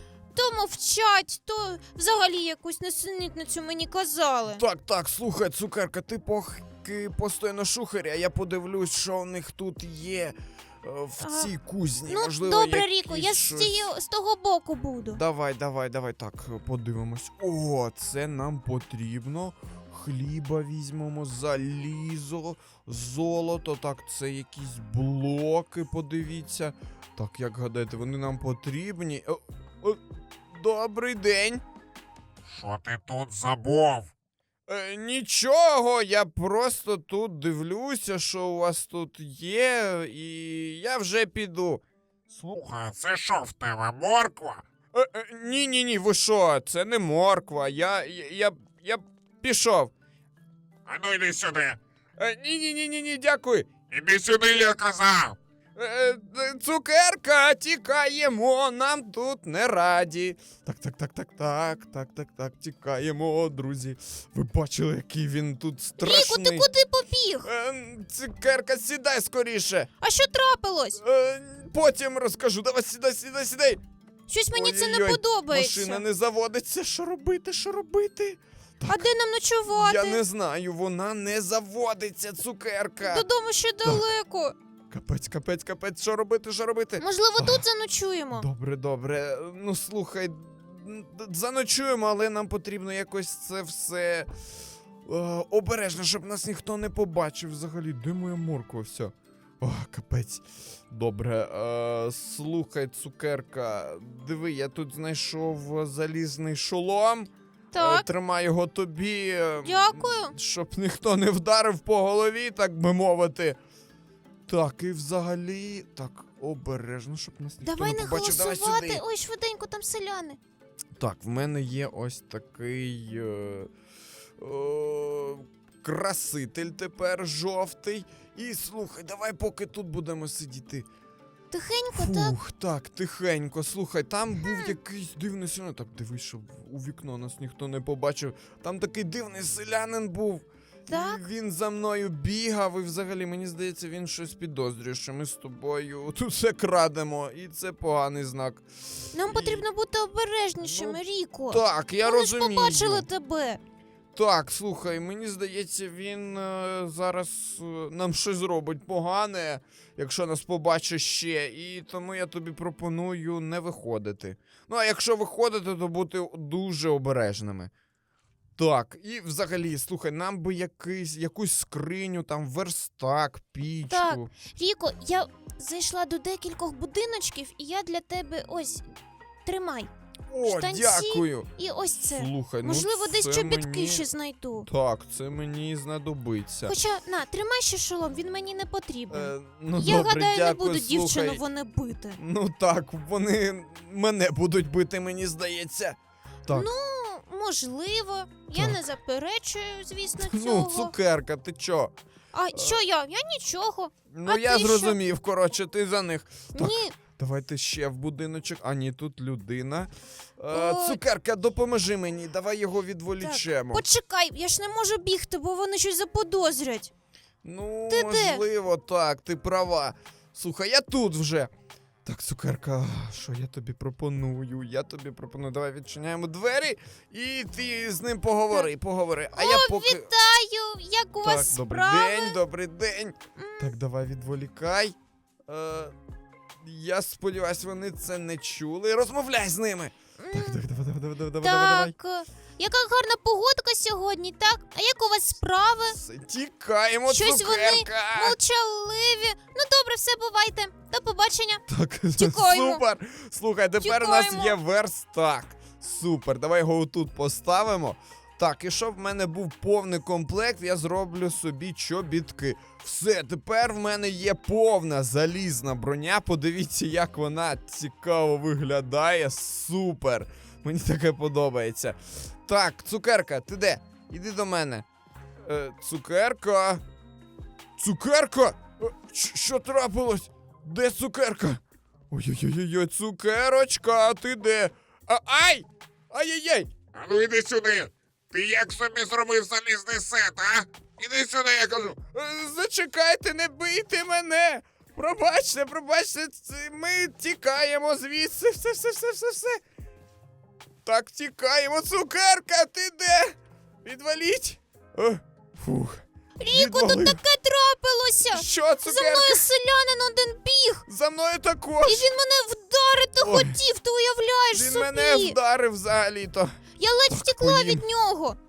то мовчать, то взагалі якусь несенітницю мені казали. Так, так, слухай, цукерка, ти поки постійно шухаря, я подивлюсь, що у них тут є е, в Ага. цій кузні. Ну, Можливо, добре, якісь Ріко, я з, щось- цієї, з того боку буду. Давай, давай, давай, так, подивимось. О, це нам потрібно. Хліба візьмемо, залізо, золото. Так, це якісь блоки, подивіться. Так, як гадаєте, вони нам потрібні. О, о, добрий день. Що ти тут забув? Е, нічого, я просто тут дивлюся, що у вас тут є, і я вже піду. Слухай, це що в тебе морква? Е, е, ні, ні, ні, ви що? Це не морква. Я. я. я, я пішов. А ну йди сюди. Ні, ні, ні, ні, ні, дякую. Іди сюди, я казав. Е, е, цукерка, тікаємо, нам тут не раді. Так, так, так, так, так, так, так, так, тікаємо, друзі. Ви бачили, який він тут Ріко, страшний. ти куди побіг? Е, цукерка, сідай скоріше. А що трапилось? Е, потім розкажу. Давай сідай, сідай, сідай. Щось мені це не Ой-ой-ой, подобається. Машина не заводиться. Що робити? Що робити? А де нам ночувати? Я не знаю, вона не заводиться, цукерка. Додому ще далеко. Капець, капець, капець, що робити, що робити? Можливо, тут заночуємо. Добре, добре. Ну слухай, заночуємо, але нам потрібно якось це все е, обережно, щоб нас ніхто не побачив взагалі. Де моя морква вся? О, капець. Добре, е, слухай, цукерка, диви, я тут знайшов залізний шолом. Е, Так, Тримай його тобі. е, Дякую. Щоб ніхто не вдарив по голові, так би мовити. Так, і взагалі. Так, обережно, щоб нас ніхто давай не не побачив. Давай голосувати. сюди. Ой, швиденько, там селяни. Так, в мене є ось такий. Е, е, краситель тепер жовтий. І слухай, давай поки тут будемо сидіти. Тихенько, так? Фух, так, тихенько. Слухай, там був якийсь дивний селянин. Так дивись, щоб у вікно нас ніхто не побачив. Там такий дивний селянин був. Так. І він за мною бігав, і взагалі мені здається, він щось підозрює, що ми з тобою тут все крадемо, і це поганий знак. Нам І- потрібно бути обережнішими, Ну, Ріко. Так, я Вони розумію. ж побачили тебе. Так, слухай, мені здається, він е, зараз е, нам щось зробить погане, якщо нас побачить ще, і тому я тобі пропоную не виходити. Ну, а якщо виходити, то бути дуже обережними. Так, і взагалі, слухай, нам би якийсь, якусь скриню, там верстак, пічку. Так. Ріко, я зайшла до декількох будиночків, і я для тебе ось тримай. О, штанці. дякую. І ось це. Слухай, Можливо, ну десь це чобітки мені... ще знайду. Так, це мені знадобиться. Хоча, на, тримай ще шолом, він мені не потрібен. Е, ну, я добре, гадаю, дякую, не буду дівчину вони бити. Ну так, вони мене будуть бити, мені здається. Так. Ну, можливо. Я Так. не заперечую, звісно, Ну, цукерка, ти чо? А що я? Я нічого. Ну А я ти що? зрозумів, коротше, ти за них. Так. Ні, Давайте ще в будиночок. А ні, тут людина. Е, О. цукерка, допоможи мені, давай його відволічемо. почекай, я ж не можу бігти, бо вони щось заподозрять. Ну, Ти де? можливо, так, ти права. Слухай, я тут вже. Так, цукерка, що я тобі пропоную? Я тобі пропоную. Давай відчиняємо двері і ти з ним поговори, поговори. А я поки. Вітаю, як у Так, вас добрий справи? день, добрий день. Так, давай відволікай. Е, я сподіваюся, вони це не чули. Розмовляй з ними. Так, так, давай, давай, давай, давай, давай, давай. Так, яка гарна погодка сьогодні, так? А як у вас справи? Все, тікаємо, Щось вони цукерка. Молчаливі. Ну добре, все бувайте. До побачення. Так, Тікаємо. супер. Слухай, тепер у нас Тікаємо. є верстак. Супер, давай його отут поставимо. Так, і щоб в мене був повний комплект, я зроблю собі чобітки. Все, тепер в мене є повна залізна броня. Подивіться, як вона цікаво виглядає. Супер. Мені таке подобається. Так, цукерка, ти де? Іди до мене. Е, цукерка. Цукерка? Е, Що трапилось? Де цукерка? Ой-ой-ой, цукерочка, ти де? А, ай! Ай-яй-яй! А ну іди сюди. Ти як собі зробив залізний сет, а? Іди сюди, я кажу. Зачекайте, не бийте мене! Пробачте, пробачте, ми тікаємо звідси, все, все, все, все, все. Так, тікаємо, цукерка, ти де? Відваліть! Фух. Ріко, тут таке трапилося. Що, За мною селянин один біг, За мною також! і він мене вдарити Ой. хотів, ти уявляєш Він собі. мене вдарив взагалі-то. Я ледь втекла від нього.